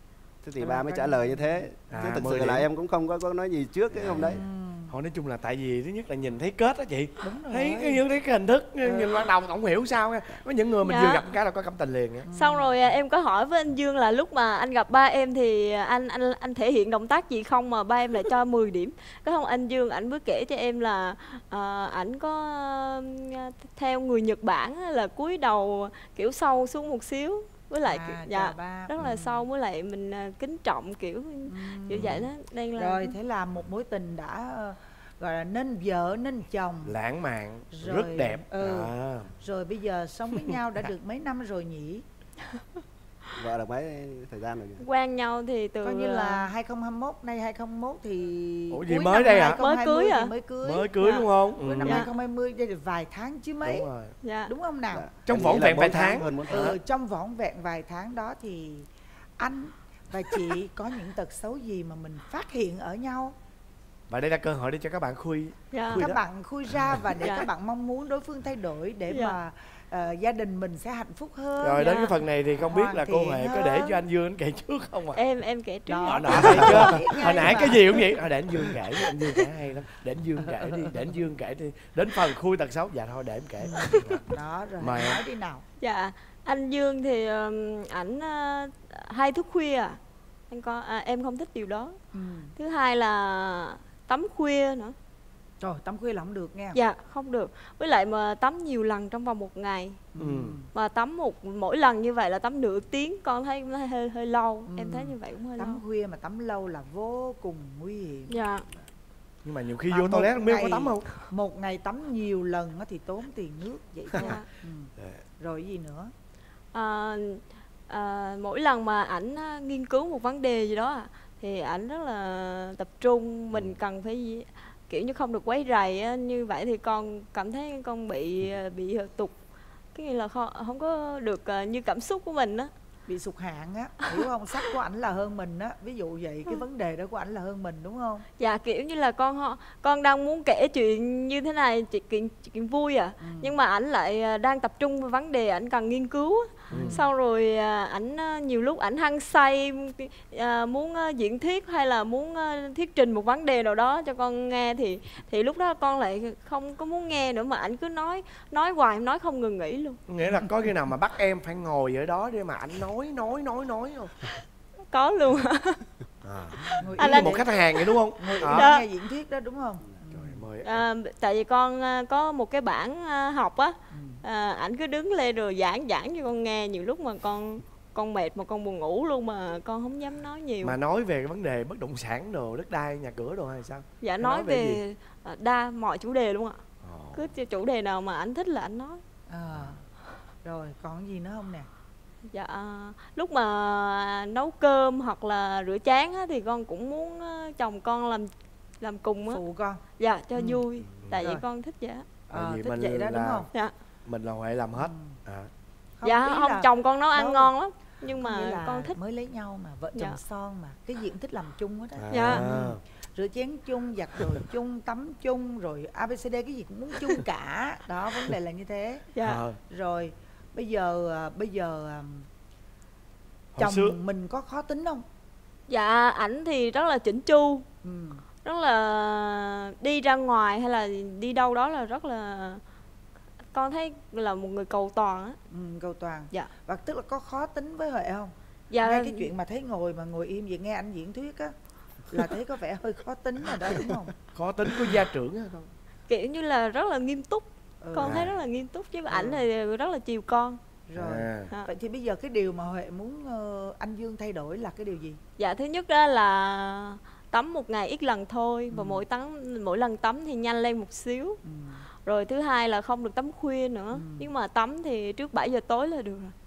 Thế thì ba là mới trả lời như thế. À, chứ thực 10 sự là điểm. em cũng không có có nói gì trước cái hôm đấy Thôi nói chung là tại vì thứ nhất là nhìn thấy kết đó chị Đúng rồi. Thấy cái, những thấy cái hình thức Nhìn ban đầu không hiểu sao nha Có những người mình Dạ. vừa gặp cái là có cảm tình liền á Xong rồi à, em có hỏi với anh Dương là lúc mà anh gặp ba em thì anh anh anh thể hiện động tác gì không mà ba em lại cho 10 điểm. Cái không anh Dương ảnh mới kể cho em là à, ảnh có à, theo người Nhật Bản là cúi đầu kiểu sâu xuống một xíu với lại À, dạ ba. rất là Ừ. sâu với lại mình à, kính trọng kiểu kiểu vậy đó nên là rồi thế là một mối tình đã ờ, gọi là nên vợ nên chồng Lãng mạn Rồi, Rất đẹp ừ. à. rồi bây giờ sống với nhau đã được mấy năm rồi nhỉ vợ được mấy thời gian rồi nhỉ? quen nhau thì từ coi như à, là 2021 nay 2021 thì Ủa gì cuối mới năm đây hả? 2020 Mới cưới thì à? mới cưới Mới cưới Dạ. đúng không cuối năm Ừ. 2020 đây là vài tháng chứ mấy Đúng rồi dạ đúng không nào Trong Em vỏn nghĩ là vẹn vài bốn tháng. hơn bốn tháng ừ, trong vỏn vẹn vài tháng đó thì anh và chị có những tật xấu gì mà mình phát hiện ở nhau Và đây là cơ hội để cho các bạn khui dạ Khui các đó. bạn khui ra và để Dạ. các bạn mong muốn đối phương thay đổi để Dạ. mà ờ, gia đình mình sẽ hạnh phúc hơn Rồi đến Dạ. cái phần này thì không biết Hoàn là cô Huệ có để cho anh Dương anh kể trước không ạ? em em kể trước Đó. Hồi nãy thấy chưa? Biết Hồi nãy mà. cái gì cũng vậy Hồi để anh Dương kể anh Dương kể hay lắm Để anh Dương kể đi, để anh Dương kể đi Đến phần khui tật xấu, dạ thôi để em kể đó rồi Mời nói đi nào Dạ, anh Dương thì ảnh ờ, hay thức khuya à. Anh có à, em không thích điều đó. ừ. Thứ hai là tắm khuya nữa. Rồi tắm khuya là không được nghe Dạ, không được. Với lại mà tắm nhiều lần trong vòng một ngày. Ừ. Mà tắm một mỗi lần như vậy là tắm nửa tiếng con thấy hơi hơi lâu. Em thấy như vậy cũng hơi lâu. tắm khuya mà tắm lâu là vô cùng nguy hiểm Dạ. Nhưng mà nhiều khi Mà vô toilet không biết có tắm không? một ngày tắm nhiều lần á thì tốn tiền nước vậy thôi Dạ. ừ. Dạ. rồi gì nữa À, à, mỗi lần mà ảnh á, nghiên cứu một vấn đề gì đó à, thì ảnh rất là tập trung mình cần phải gì- kiểu như không được quấy rầy á, như vậy thì con cảm thấy con bị à, bị tục cái nghĩa là không, không có được à, như cảm xúc của mình á. Bị sụt hạn á hiểu không? Sắc của ảnh là hơn mình á. Ví dụ vậy cái vấn đề đó của ảnh là hơn mình đúng không? Dạ kiểu như là con ho- con đang muốn kể chuyện như thế này chuyện chuyện, chuyện vui à. Nhưng mà ảnh lại đang tập trung vào vấn đề ảnh cần nghiên cứu á. Sau rồi à, ảnh à, nhiều lúc ảnh hăng say à, muốn à, diễn thuyết hay là muốn à, thuyết trình một vấn đề nào đó cho con nghe thì thì lúc đó con lại không có muốn nghe nữa mà ảnh cứ nói nói hoài nói không ngừng nghỉ luôn Nghĩa là có khi nào mà bắt em phải ngồi ở đó để mà anh nói, nói, nói, nói không? có luôn À. Như anh- một khách hàng vậy đúng không? ngồi. Đó. nghe diễn thuyết đó đúng không à, tại vì con à, có một cái bản à, học á à, ảnh cứ đứng lên rồi giảng giảng cho con nghe nhiều lúc mà con con mệt mà con buồn ngủ luôn mà con không dám nói nhiều Mà nói về cái vấn đề bất động sản đồ, đất đai, nhà cửa đồ hay sao? dạ Hay nói, nói về về à, đa mọi chủ đề luôn ạ cứ ch- chủ đề nào mà ảnh thích là ảnh nói à. rồi còn gì nữa không nè dạ à, lúc mà nấu cơm hoặc là rửa chén á, thì con cũng muốn chồng con làm làm cùng á phụ con dạ cho Ừ. vui tại vì Rồi. con thích vậy á. Tại à, vì thích mình vậy đó đúng là- không dạ Mình là Huệ làm hết à. dạ ý không là chồng con nấu ăn nấu- ngon lắm nhưng mà là con thích mới lấy nhau mà vợ chồng Dạ. son mà cái gì cũng thích làm chung hết á À. Dạ. rửa chén chung giặt đồ chung tắm chung rồi abcd cái gì cũng muốn chung cả đó vấn đề là như thế dạ Ờ. rồi bây giờ à, bây giờ Hồi chồng xưa mình có khó tính không dạ ảnh thì rất là chỉnh chu ừ. rất là đi ra ngoài hay là đi đâu đó là rất là con thấy là một người cầu toàn á ừ cầu toàn Dạ. và tức là có khó tính với huệ không dạ ngay cái chuyện mà thấy ngồi mà ngồi im vậy nghe anh diễn thuyết á là thấy có vẻ hơi khó tính rồi đó đúng không Khó tính của gia trưởng hay không? kiểu như là rất là nghiêm túc ừ. con thấy rất là nghiêm túc chứ ảnh thì rất là chiều con rồi À. Dạ. vậy thì bây giờ cái điều mà huệ muốn ờ, anh dương thay đổi là cái điều gì dạ thứ nhất đó là tắm một ngày ít lần thôi và Ừ. mỗi tắm mỗi lần tắm thì nhanh lên một xíu ừ. Rồi thứ hai là không được tắm khuya nữa Ừ. nhưng mà tắm thì trước 7 giờ tối là được rồi